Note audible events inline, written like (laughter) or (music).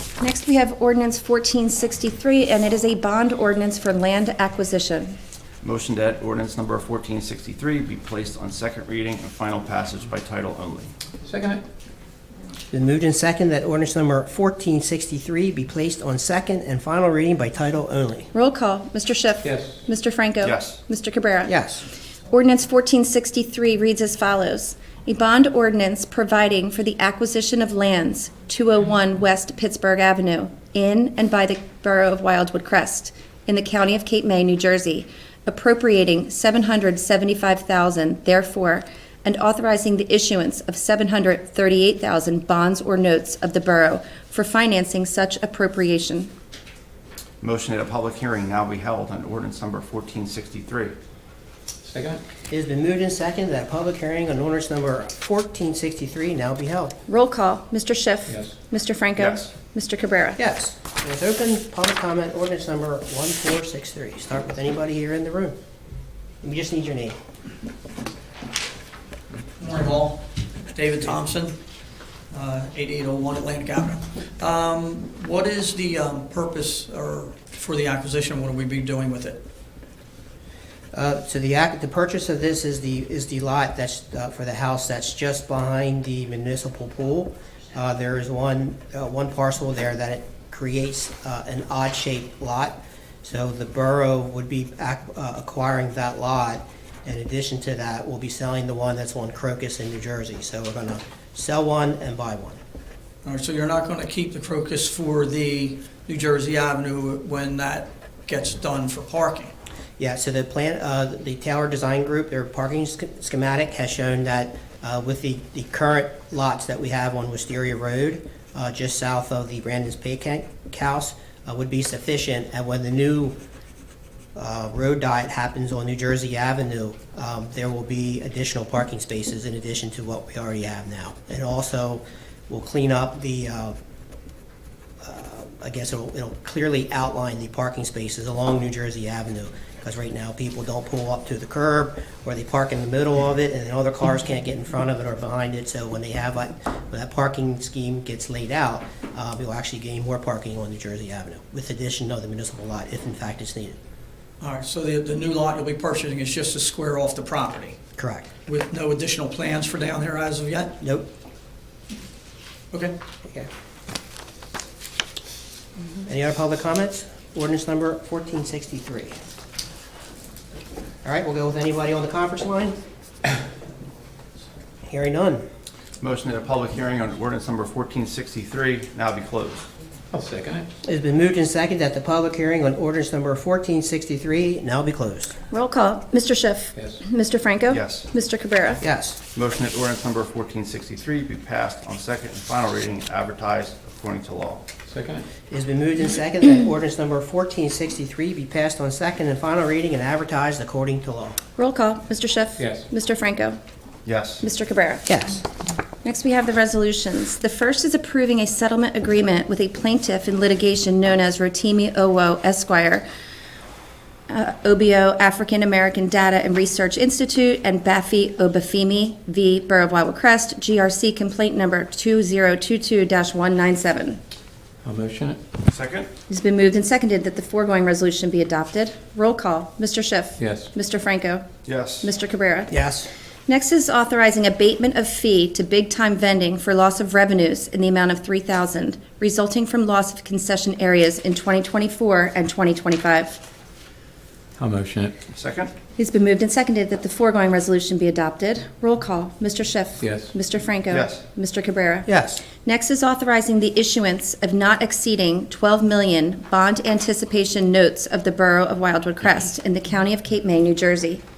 Next, we have ordinance 1463, and it is a bond ordinance for land acquisition. Motion that ordinance number 1463 be placed on second reading and final passage by title only. Second it? Been moved and second that ordinance number 1463 be placed on second and final reading by title only. Roll call, Mr. Schiff. Yes. Mr. Franco. Yes. Mr. Cabrera. Yes. Ordinance 1463 reads as follows. A bond ordinance providing for the acquisition of lands, 201 West Pittsburgh Avenue, in and by the Borough of Wildwood Crest, in the County of Cape May, New Jersey, appropriating 775000 therefore, and authorizing the issuance of 738000 bonds or notes of the borough for financing such appropriation. Motion that a public hearing now be held on ordinance number 1463. Second it? It has been moved and second that a public hearing on ordinance number 1463 now be held. Roll call, Mr. Schiff. Yes. Mr. Franco. Yes. Mr. Cabrera. Yes. It is open, public comment, ordinance number 1463. Start with anybody here in the room. We just need your name. Morning, all. David Thompson, uh, 8801 Atlantic Avenue. Um, What is the um, purpose or for the acquisition? What will we be doing with it? Uh, So the act, the purchase of this is the, is the lot that's, uh, for the house that's just behind the municipal pool. Uh, There is one, uh, one parcel there that it creates uh, an odd-shaped lot. So the borough would be ac- uh, acquiring that lot. In addition to that, we'll be selling the one that's on Crocus in New Jersey. So we're going to sell one and buy one. All right, so you're not going to keep the crocus for the New Jersey Avenue when that gets done for parking? Yeah, so the plan, uh, the Taylor Design Group, their parking sch- schematic has shown that uh, with the, the current lots that we have on Wisteria Road, uh, just south of the Brandon's Pig House, uh, would be sufficient. And when the new uh, road diet happens on New Jersey Avenue, um, there will be additional parking spaces in addition to what we already have now. And also, we'll clean up the, uh, I guess it'll, it'll clearly outline the parking spaces along New Jersey Avenue, because right now people don't pull up to the curb, or they park in the middle of it, and then other cars can't get in front of it or behind it, so when they have, like, when that parking scheme gets laid out, uh, we'll actually gain more parking on New Jersey Avenue, with addition of the municipal lot, if in fact it's needed. All right, so the the new lot you'll be purchasing is just to square off the property Correct. with no additional plans for down there as of yet? Nope. Okay. Okay. Any other public comments? Ordinance number 1463. All right, we'll go with anybody on the conference line. (coughs) Hearing none. Motion that a public hearing on ordinance number 1463 now be closed. I'll second it. It's been moved and seconded that the public hearing on ordinance number 1463 now be closed. Roll call, Mr. Schiff. Yes. Mr. Franco. Yes. Mr. Cabrera. Yes. Motion that ordinance number 1463 be passed on second and final reading and advertised according to law. Second it? It's been moved and seconded that ordinance number 1463 be passed on second and final reading and advertised according to law. Roll call, Mr. Schiff. Yes. Mr. Franco. Yes. Mr. Cabrera. Yes. Next, we have the resolutions. The first is approving a settlement agreement with a plaintiff in litigation known as Rotimi Owo Esquire, uh, OBO African American Data and Research Institute, and Baffy Obafemi v. Borough of Wildwood Crest, GRC complaint number 2022-197. I'll motion it. Second? It's been moved and seconded that the foregoing resolution be adopted. Roll call, Mr. Schiff. Yes. Mr. Franco. Yes. Mr. Cabrera. Yes. Next is authorizing abatement of fee to Big Time Vending for loss of revenues in the amount of 3000 resulting from loss of concession areas in 2024 and 2025. I'll motion it. Second? It's been moved and seconded that the foregoing resolution be adopted. Roll call, Mr. Schiff. Yes. Mr. Franco. Yes. Mr. Cabrera. Yes. Next is authorizing the issuance of not exceeding 12 million bond anticipation notes of the Borough of Wildwood Crest in the County of Cape May, New Jersey.